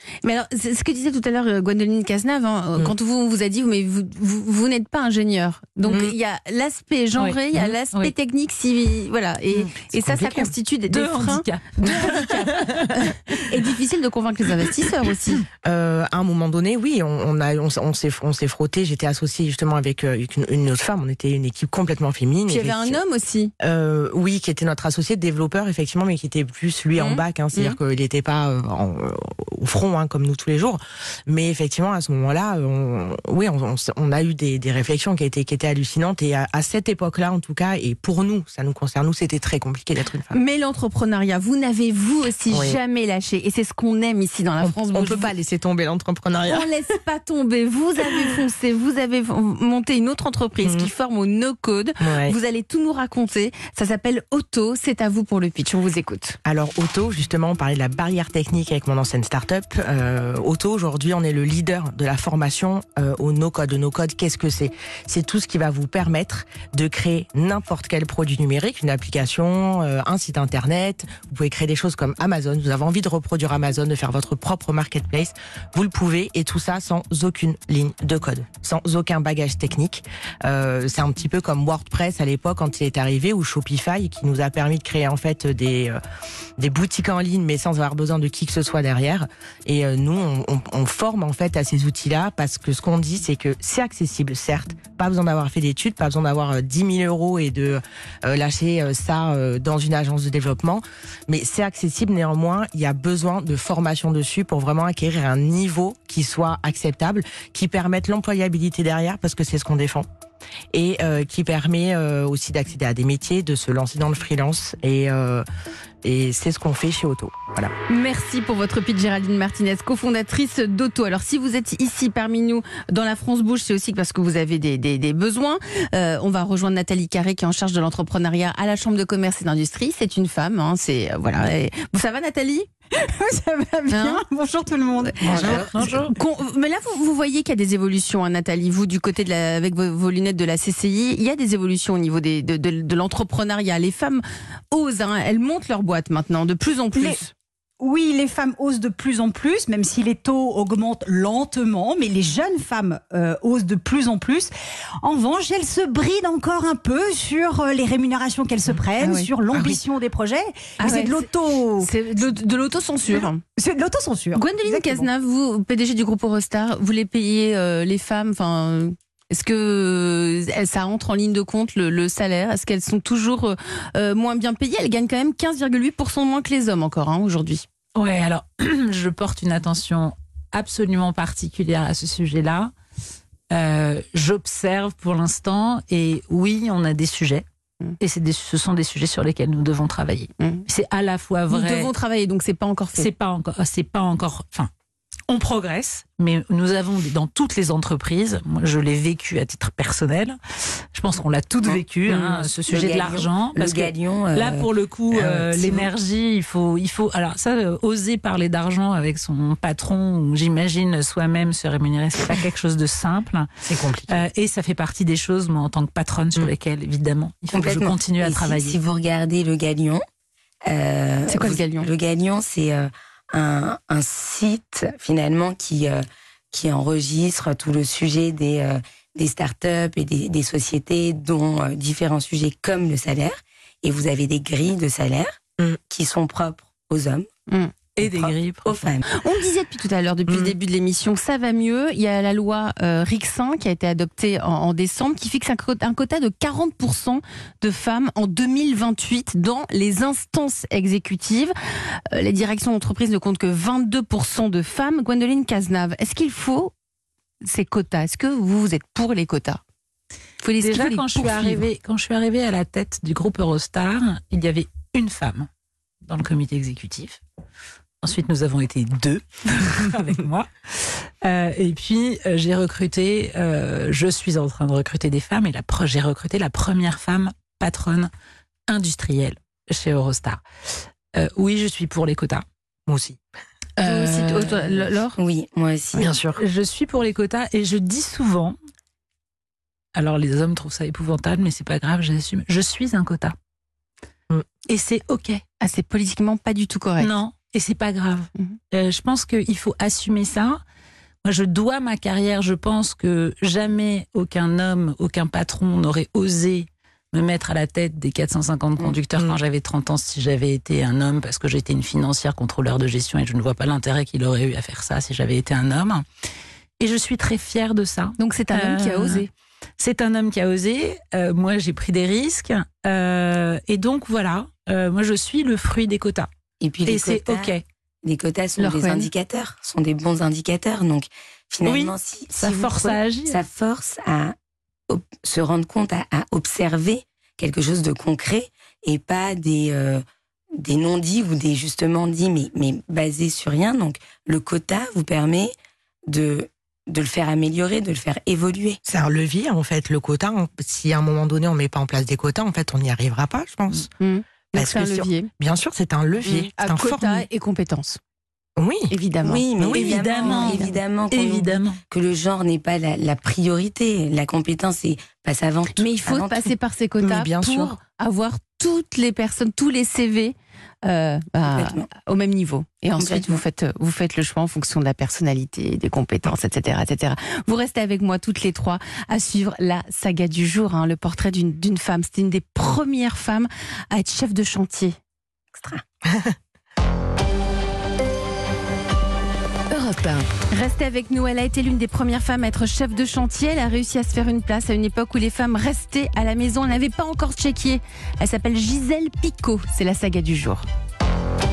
Mais alors, ce que disait tout à l'heure euh, Gwendoline Cazenave, hein, euh, Mm. quand vous, on vous a dit, mais vous, vous, vous n'êtes pas ingénieur. Donc, Mm. il y a l'aspect genré, il y a l'aspect Oui. technique, si, voilà. Et, Mm. et ça, ça constitue des, des freins. handicaps. Et difficile de convaincre les investisseurs aussi. Euh, à un moment donné, oui, on, on a, on, s'est, frotté. J'étais associée justement avec, une, une autre femme. On était une équipe complètement féminine. Puis il y avait un homme aussi. Euh, oui, qui était notre associé développeur effectivement, mais qui était plus lui en bac. Hein, c'est-à-dire qu'il n'était pas euh, en- au front hein, comme nous tous les jours. Mais effectivement, à ce moment-là, on, oui, on, a eu des, des réflexions qui étaient, qui étaient hallucinantes. Et à, à cette époque-là, en tout cas, et pour nous, ça nous concerne, nous, c'était très compliqué d'être une femme. Mais l'entrepreneuriat, vous n'avez vous aussi Oui. jamais lâché. Et c'est ce qu'on aime ici dans la France. on Bouge. peut pas laisser tomber l'entrepreneuriat. On laisse pas tomber. Vous avez foncé, vous avez monté une autre entreprise Mhm. qui forme au no-code. Ouais. Vous allez tout nous raconter. Ça s'appelle Auto. C'est à vous pour le pitch. On vous écoute. Alors Auto, justement, on parlait de la barrière technique avec mon ancienne start-up. Euh, Auto, aujourd'hui, on est le leader de la formation euh, au no-code. No-code, qu'est-ce que c'est? C'est tout ce qui va vous permettre de créer n'importe quel produit numérique, une application, euh, un site internet. Vous pouvez créer des choses comme Amazon. Vous avez envie de reproduire Amazon, de faire votre propre marketplace. Vous le pouvez et tout ça sans aucune ligne de code, sans aucun bagage technique. Euh, c'est un petit peu comme WordPress à l'époque quand il est arrivé ou Shopify qui nous a permis de créer en fait des euh, des boutiques en ligne mais sans avoir besoin de qui que ce soit derrière. Et euh, nous on, on, on forme en fait à ces outils-là parce que ce qu'on dit c'est que c'est accessible certes, pas besoin d'avoir fait d'études, pas besoin d'avoir euh, 10 000 euros et de euh, lâcher euh, ça euh, dans une agence de développement, mais c'est accessible néanmoins. Il y a besoin de formation dessus pour vraiment acquérir un niveau qui soit acceptable, qui permette l'employabilité derrière parce que c'est ce qu'on défend et euh, qui permet euh, aussi d'accéder à des métiers, de se lancer dans le freelance et euh, et c'est ce qu'on fait chez Auto. Voilà. Merci pour votre pitch, Géraldine Martinez, cofondatrice d'Auto. Alors, si vous êtes ici parmi nous dans la France Bouge, c'est aussi parce que vous avez des, des, besoins. Euh, on va rejoindre Nathalie Carré, qui est en charge de l'entrepreneuriat à la Chambre de commerce et d'industrie. C'est une femme. Hein, c'est euh, voilà. Ça va, Nathalie? Ça va bien. Hein Bonjour tout le monde. Bonjour. Qu'on- Mais là, vous, vous voyez qu'il y a des évolutions, hein, Nathalie. Vous, du côté de la, avec vos, vos lunettes de la CCI, il y a des évolutions au niveau des, de, de, de l'entrepreneuriat. Les femmes osent, hein, elles montent leur boîte maintenant, de plus en plus. Les- Oui, les femmes osent de plus en plus, même si les taux augmentent lentement, mais les jeunes femmes euh, osent de plus en plus. En revanche, elles se brident encore un peu sur euh, les rémunérations qu'elles se prennent, Ah oui. sur l'ambition des projets. Ah ouais, c'est de l'auto, C'est de, l'autocensure. c'est de l'autocensure. Gwendoline. Cazenave, vous, PDG du groupe Eurostar, vous les payez euh, les femmes, enfin, Est-ce que euh, ça entre en ligne de compte le, le salaire? Est-ce qu'elles sont toujours euh, euh, moins bien payées? Elles gagnent quand même 15,8% moins que les hommes encore hein, aujourd'hui. Ouais, alors je porte une attention absolument particulière à ce sujet-là. Euh, J'observe pour l'instant et oui, on a des sujets. Mm. Et des- ce sont des sujets sur lesquels nous devons travailler. Mm. C'est à la fois Nous vrai. devons travailler, donc c'est pas encore fait. C'est pas encore, c'est pas encore, enfin, on progresse, mais nous avons dans toutes les entreprises, moi je l'ai vécu à titre personnel, je pense qu'on l'a toutes vécu, hein, Mmh. ce sujet de l'argent. Le parce galion. euh, Là, pour le coup, euh, euh, l'énergie, il faut, il faut. Alors ça, oser parler d'argent avec son patron ou j'imagine soi-même se rémunérer, c'est pas quelque chose de simple. C'est compliqué. Euh, et ça fait partie des choses, moi, en tant que patronne, sur Mm. lesquelles, évidemment, il faut que je continue à Et travailler. Si, vous regardez le Galion, C'est quoi le Galion? Le Galion, c'est un, un site finalement qui euh, qui enregistre tout le sujet des euh, des startups et des, des sociétés, dont euh, différents sujets comme le salaire. Et vous avez des grilles de salaire Mm. qui sont propres aux hommes, et des grilles. aux femmes. On le disait depuis tout à l'heure, depuis le Mm. début de l'émission, ça va mieux. Il y a la loi euh, Rixin qui a été adoptée en, en décembre qui fixe un, quota de 40% de femmes en 2028 dans les instances exécutives. Euh, les directions d'entreprise ne comptent que 22% de femmes. Gwendoline Cazenave, est-ce qu'il faut ces quotas? Est-ce que vous, vous êtes pour les quotas? Faut les, Déjà, faut les quand je suis arrivée, quand je suis arrivée à la tête du groupe Eurostar, il y avait une femme dans le comité exécutif. Ensuite, nous avons été deux avec moi. Euh, et puis, euh, j'ai recruté, euh, je suis en train de recruter des femmes et j'ai recruté la première femme patronne industrielle chez Eurostar. Euh, oui, je suis pour les quotas. Moi aussi. Vous Euh, aussi, toi, Laure? Oui, moi aussi. Bien sûr. je suis pour les quotas et je dis souvent, alors les hommes trouvent ça épouvantable, mais c'est pas grave, j'assume. Je suis un quota. Mm. Et c'est ok. Ah, c'est politiquement pas du tout correct. Non, et c'est pas grave. Mhm. Euh, je pense qu'il faut assumer ça. Moi, je dois ma carrière. Je pense que jamais aucun homme, aucun patron n'aurait osé me mettre à la tête des 450 conducteurs Mhm. quand j'avais 30 ans si j'avais été un homme, parce que j'étais une financière contrôleur de gestion et je ne vois pas l'intérêt qu'il aurait eu à faire ça si j'avais été un homme. Et je suis très fière de ça. Donc c'est un homme qui a Euh, osé. C'est un homme qui a osé. Euh, moi, j'ai pris des risques. Euh, et donc, voilà. Moi, je suis le fruit des quotas. Et puis les Et c'est quotas, OK. les quotas sont Leur des indicateurs, sont des bons indicateurs. Donc finalement, si, Ça si force prenez- à agir. ça force à ob- se rendre compte, à, à observer quelque chose de concret et pas des euh, des non-dits ou des justement dits, mais mais basés sur rien. Donc le quota vous permet de de le faire améliorer, de le faire évoluer. C'est un levier, en fait, le quota. Si à un moment donné, on met pas en place des quotas, en fait, on n'y arrivera pas, je pense. Mmh. Parce c'est un que sur- levier. Bien sûr, c'est un levier. À C'est un quota formule. et compétences, Oui. évidemment. Oui, mais Oui, évidemment, évidemment. que le genre n'est pas la, la priorité. La compétence est passe avant tout. Mais il faut passer tout. par ces quotas bien pour sûr. avoir toutes les personnes, tous les CV euh, bah, au même niveau. Et ensuite, vous faites, vous faites le choix en fonction de la personnalité, des compétences, etc., etc. Vous restez avec moi toutes les trois à suivre la saga du jour, hein, le portrait d'une d'une femme. C'était une des premières femmes à être chef de chantier. Extra. Europe 1. Restez avec nous. Elle a été l'une des premières femmes à être chef de chantier. Elle a réussi à se faire une place à une époque où les femmes restaient à la maison. Elle n'avait pas encore checké. Elle s'appelle Gisèle Picot. C'est la saga du jour.